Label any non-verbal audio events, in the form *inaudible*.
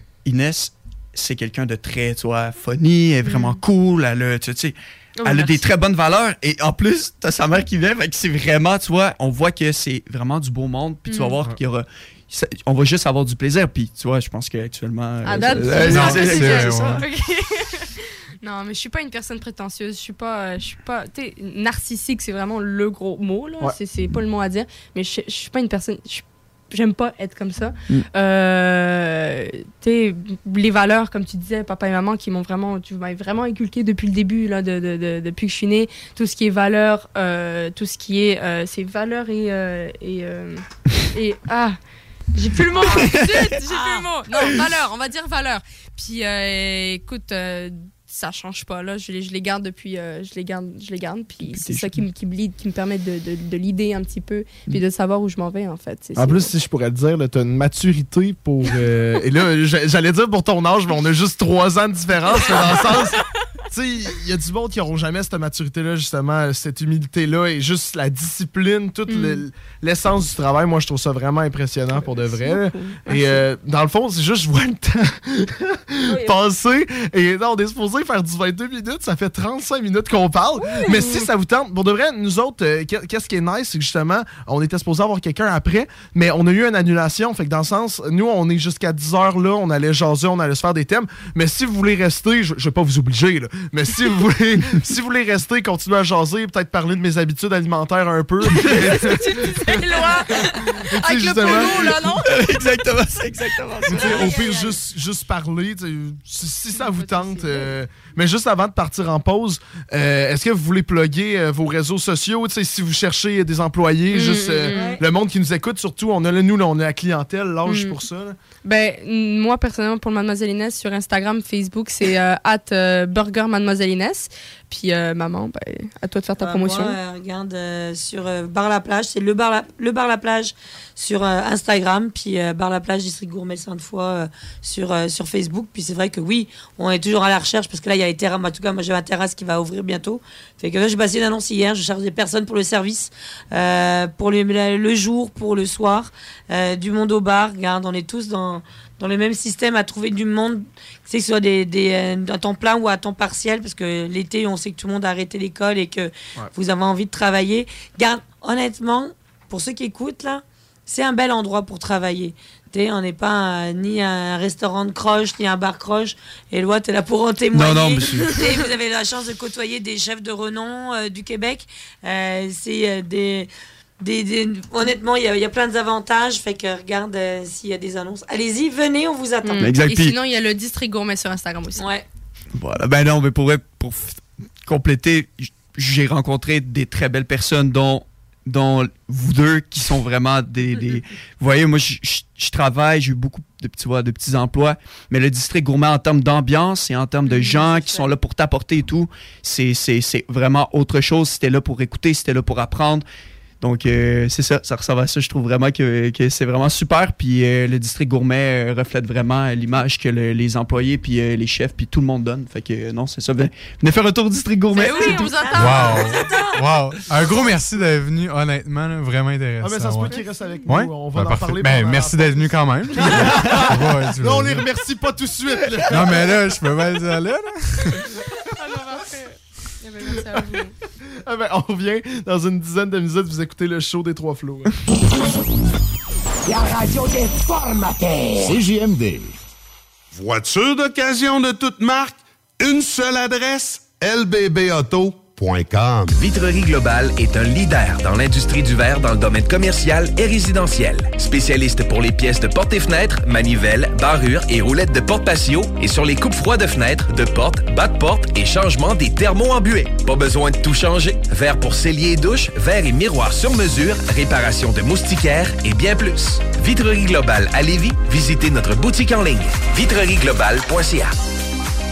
Inès, c'est quelqu'un de très, tu vois, funny, elle est vraiment cool, elle a, tu sais, Oh, elle a des très bonnes valeurs. Et en plus, t'as sa mère qui vient, fait que c'est vraiment, tu vois, on voit que c'est vraiment du beau monde. Puis tu vas Mm. voir qu'il y aura. Ça- On va juste avoir du plaisir. Puis tu vois, je pense qu'actuellement. À euh, date, ça- c'est *laughs* non, ça, mais je suis pas une personne prétentieuse. Je suis pas, euh, je suis pas, tu narcissique, c'est vraiment le gros mot là. Ouais. C'est, c'est pas le mot à dire. Mais je, je suis pas une personne. je- J'aime pas être comme ça. Mm. Euh, tu les valeurs, comme tu disais, papa et maman, qui m'ont vraiment, tu m'as vraiment inculqué depuis le début, là, de, de- de- depuis que je suis née, tout ce qui est valeurs, euh, tout ce qui est, euh, c'est valeurs et euh, et, euh, *laughs* et ah, j'ai plus le mot. Zut, j'ai plus le mot. Non, valeurs, on va dire valeurs. Puis euh, écoute, euh, ça change pas là. Je les, je les garde depuis, euh, je les garde, je les garde. Puis c'est ça qui me qui me lead- qui me permet de, de, de l'idée un petit peu, puis de savoir où je m'en vais en fait. En plus, si je pourrais te dire, tu as une maturité pour. euh, et là, j'a- j'allais dire pour ton âge, mais on a juste trois ans de différence. dans le sens. Tu sais, il y a du monde qui n'auront jamais cette maturité-là, justement, cette humilité-là et juste la discipline, toute Mm. le- l'essence du travail. Moi, je trouve ça vraiment impressionnant pour de vrai. Et euh, dans le fond, c'est juste, je vois le temps *laughs* passer. Et là, on est supposé faire du 22 minutes. Ça fait 35 minutes qu'on parle. Mais si ça vous tente, pour de vrai, nous autres, euh, qu'est- qu'est-ce qui est nice, c'est que justement, on était supposé avoir quelqu'un après, mais on a eu une annulation. Fait que dans le sens, nous, on est jusqu'à 10 heures là, on allait jaser, on allait se faire des thèmes. Mais si vous voulez rester, je, je vais pas vous obliger, là, mais si vous voulez, si vous voulez rester, continuer à jaser, peut-être parler de mes habitudes alimentaires un peu. *laughs* C'est loin. Avec le polo, là, non? *laughs* exactement, c'est exactement sais, au pire, juste, juste parler, si, si ça vous tente. euh, mais juste avant de partir en pause, euh, est-ce que vous voulez plugger euh, vos réseaux sociaux? Si vous cherchez des employés, Mm, juste euh, mm, mm. le monde qui nous écoute, surtout, on a là, nous, là, on a la clientèle, l'âge Mm. pour ça. là. Ben, moi, personnellement, pour Mademoiselle Inès, sur Instagram, Facebook, c'est euh, at euh, burger Mademoiselle Inès. Puis, euh, maman, ben, à toi de faire ta Bah, promotion. moi, euh, regarde euh, sur Bar La Plage, c'est le Bar La, le Bar La Plage sur Instagram, puis Bar La Plage District Gourmet Sainte-Foy sur, sur Facebook. Puis c'est vrai que oui, on est toujours à la recherche parce que là, il y a les terrasses. En tout cas, moi, j'ai ma terrasse qui va ouvrir bientôt. Fait que là, j'ai passé une annonce hier, je cherche des personnes pour le service, pour le, le jour, pour le soir, du monde au bar. Regarde, on est tous dans, dans le même système à trouver du monde, que ce soit des, des, euh, à temps plein ou à temps partiel, parce que l'été, on sait que tout le monde a arrêté l'école et que vous avez envie de travailler. Garde, honnêtement, pour ceux qui écoutent, là, c'est un bel endroit pour travailler. On n'est pas ni un restaurant de croche, ni un bar croche. Et Loi, t'es là pour en témoigner. Non, non, monsieur. *laughs* Vous avez la chance de côtoyer des chefs de renom euh, du Québec. Euh, c'est des, des, des- Honnêtement, il y, a- il y a plein d'avantages. Fait que regarde euh, s'il y a des annonces. Allez-y, venez, on vous attend. Mm. Exact, Et puis- sinon, il y a le district gourmet sur Instagram aussi. Ouais. Voilà. Ben non, mais pour, pour compléter, j'ai rencontré des très belles personnes, dont, dont vous deux, qui sont vraiment des. des- *laughs* vous voyez, moi, je- je je travaille, j'ai eu beaucoup de petits, vois, de petits emplois, mais le district gourmet, en termes d'ambiance et en termes de gens qui sont là pour t'apporter et tout, c'est c'est- c'est vraiment autre chose. C'était là pour écouter, c'était là pour apprendre. Donc, euh, c'est ça, ça ressemble à ça. Je trouve vraiment que, que c'est vraiment super. Puis euh, le district gourmet euh, reflète vraiment l'image que le- les employés, puis euh, les chefs, puis tout le monde donne. Fait que euh, non, c'est ça. Venez, venez faire un tour au district gourmet. Ben oui, c'est on tout. vous attend. Wow! wow! Un gros merci d'être venu, honnêtement, là, vraiment intéressant. Ah, mais ça se peut ouais. qu'il reste avec nous. Ouais? On va Ben, en parfait. parler Ben, merci d'être venu quand même. *laughs* Ouais, Là, on les remercie pas tout de suite. là. Non, mais là, je peux pas le dire là. là. Ah *laughs* ben, on revient dans une dizaine de minutes. Vous écoutez le show des Trois Flots. La radio des formateurs. CJMD. Voiture d'occasion de toute marque, une seule adresse, Vitrerie Globale est un leader dans l'industrie du verre dans le domaine commercial et résidentiel. Spécialiste pour les pièces de portes et fenêtres, manivelles, barrures et roulettes de porte patio et sur les coupes froides de fenêtres, de portes, bas de porte et changement des thermos embués. Pas besoin de tout changer. Verre pour cellier et douche, verre et miroir sur mesure, réparation de moustiquaires et bien plus. Vitrerie Globale à Lévis, visitez notre boutique en ligne vitrerieglobale.ca.